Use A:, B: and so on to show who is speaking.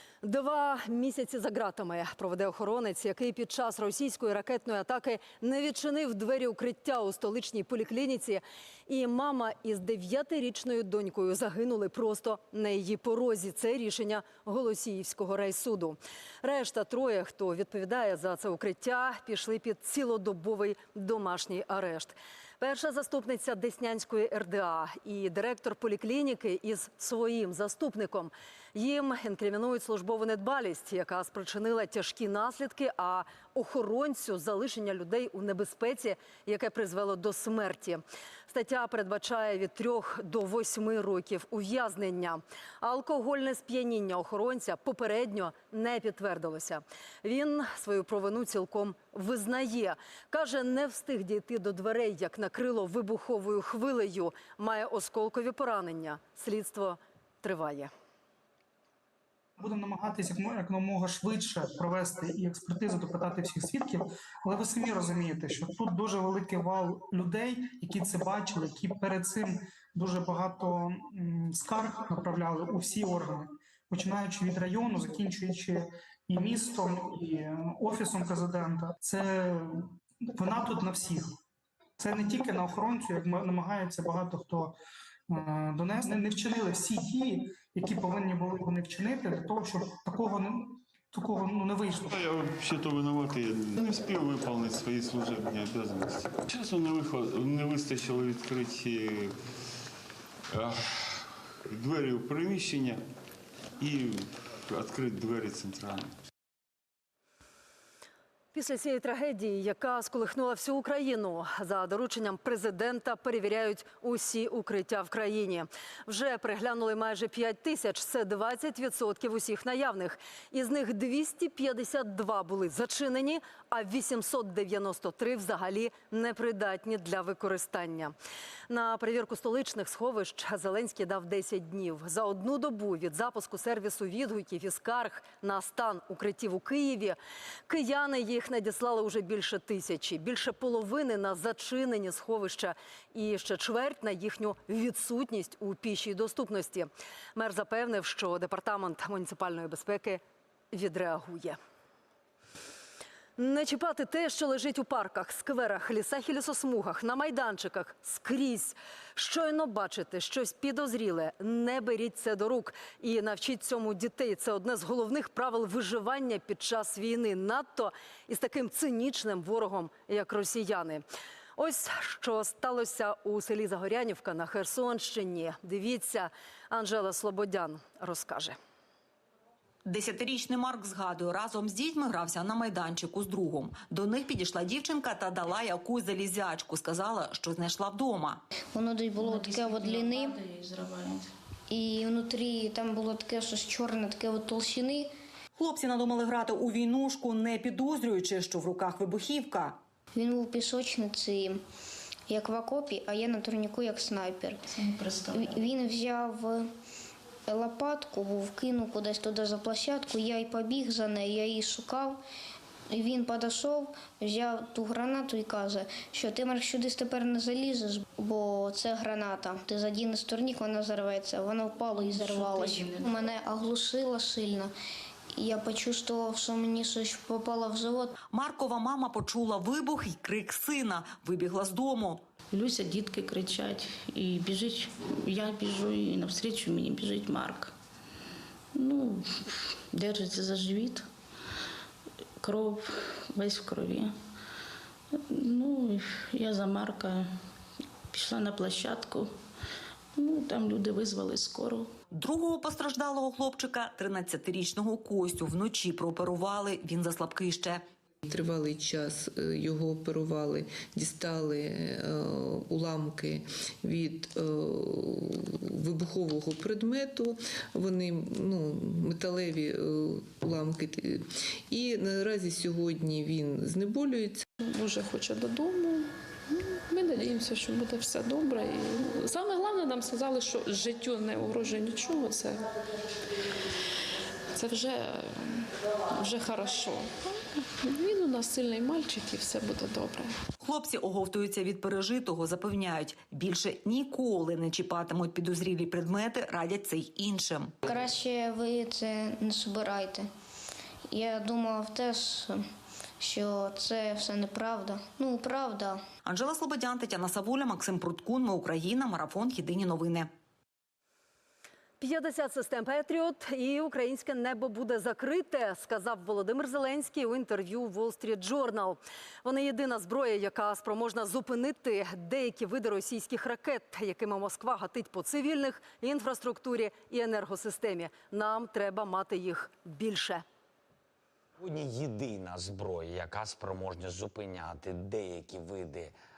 A: Два місяці за ґратами проведе охоронець, який під час російської ракетної атаки не відчинив двері укриття у столичній поліклініці. І мама із дев'ятирічною донькою загинули просто на її порозі. Це рішення Голосіївського райсуду. Решта троє, хто відповідає за це укриття, пішли під цілодобовий домашній арешт. Перша заступниця Деснянської РДА і директор поліклініки із своїм заступником. Їм інкримінують службову недбалість, яка спричинила тяжкі наслідки, а охоронцю залишення людей у небезпеці, яке призвело до смерті. Стаття передбачає від трьох до восьми років ув'язнення. Алкогольне сп'яніння охоронця попередньо не підтвердилося. Він свою провину цілком визнає. Каже, не встиг дійти до дверей, як накрило вибуховою хвилею. Має осколкові поранення. Слідство триває.
B: Будемо намагатися як мо- якомога швидше провести і експертизу, допитати всіх свідків. Але ви самі розумієте, що тут дуже великий вал людей, які це бачили, які перед цим дуже багато скарг направляли у всі органи, починаючи від району, закінчуючи і містом, і е, офісом президента. Це вона тут на всіх. Це не тільки на охоронцю, як намагається багато хто донести. Не вчинили всі дії, які повинні були вони вчинити для того, щоб такого не такого ну не вийшло.
C: Я вообще-то виноватий, я не встиг виконати свої служебні обов'язки. Часу не, вихо- не вистачило відкрити е, двері у приміщення і відкрити двері центральні.
A: Після цієї трагедії, яка сколихнула всю Україну, за дорученням президента перевіряють усі укриття в країні. Вже приглянули майже 5 тисяч. Це 20% усіх наявних. Із них 252 були зачинені, а 893 взагалі непридатні для використання. На перевірку столичних сховищ Зеленський дав 10 днів. За одну добу від запуску сервісу відгуків і скарг на стан укриттів у Києві кияни їх надіслали уже більше тисячі, більше половини на зачинені сховища і ще чверть на їхню відсутність у пішій доступності. Мер запевнив, що департамент муніципальної безпеки відреагує. Не чіпати те, що лежить у парках, скверах, лісах і лісосмугах, на майданчиках, скрізь. Щойно бачите щось підозріле, не беріть це до рук і навчіть цьому дітей. Це одне з головних правил виживання під час війни, надто із таким цинічним ворогом, як росіяни. Ось що сталося у селі Загорянівка на Херсонщині. Дивіться, Анжела Слободян розкаже.
D: Десятирічний Марк згадує, разом з дітьми грався на майданчику з другом. До них підійшла дівчинка та дала якусь залізячку. Сказала, що знайшла вдома.
E: Воно десь було таке от длини, і внутрі там було таке щось чорне, таке от толщини.
D: Хлопці надумали грати у війнушку, не підозрюючи, що в руках вибухівка.
E: Він був пісочниці, як в окопі, а я на турніку як снайпер. Він взяв лопатку, вкинув кудись туди за площадку, я й побіг за нею, я її шукав. І Він підійшов, взяв ту гранату і каже, що ти Марк, сюди тепер не залізеш, бо це граната. Ти задінеш турнік, вона зарветься. Вона впала і зарвалась. Мене оглушило сильно. Я почувствував, що мені щось попало в живот.
D: Маркова мама почула вибух і крик сина. Вибігла з дому.
F: Люся, дітки кричать, і біжить, я біжу, і навстрічу мені біжить Марк. Ну, держиться за живіт, кров, весь в крові. Ну, я за Марка пішла на площадку. Ну, там люди визвали скору.
D: Другого постраждалого хлопчика, 13-річного Костю, вночі прооперували. Він заслабкий ще.
G: Тривалий час е, його оперували, дістали е, уламки від е, вибухового предмету. Вони ну, металеві уламки. І наразі сьогодні він знеболюється.
H: дуже хоче додому. Ми надіємося, що буде все добре. І саме головне нам сказали, що життю не угрожує нічого. Це, це вже, вже хорошо. Він у нас сильний мальчик і все буде добре.
D: Хлопці оговтуються від пережитого, запевняють, більше ніколи не чіпатимуть підозрілі предмети, радять це й іншим.
E: Краще ви це не збирайте. Я думав теж, що це все неправда. Ну, правда.
D: Анжела Слободян, Тетяна Савуля, Максим Пруткун. Ми Україна. Марафон. Єдині новини.
A: 50 систем Петріот і українське небо буде закрите, сказав Володимир Зеленський у інтерв'ю Wall Street Journal. Вони єдина зброя, яка спроможна зупинити деякі види російських ракет, якими Москва гатить по цивільних інфраструктурі і енергосистемі. Нам треба мати їх більше.
I: Сьогодні єдина зброя, яка спроможна зупиняти деякі види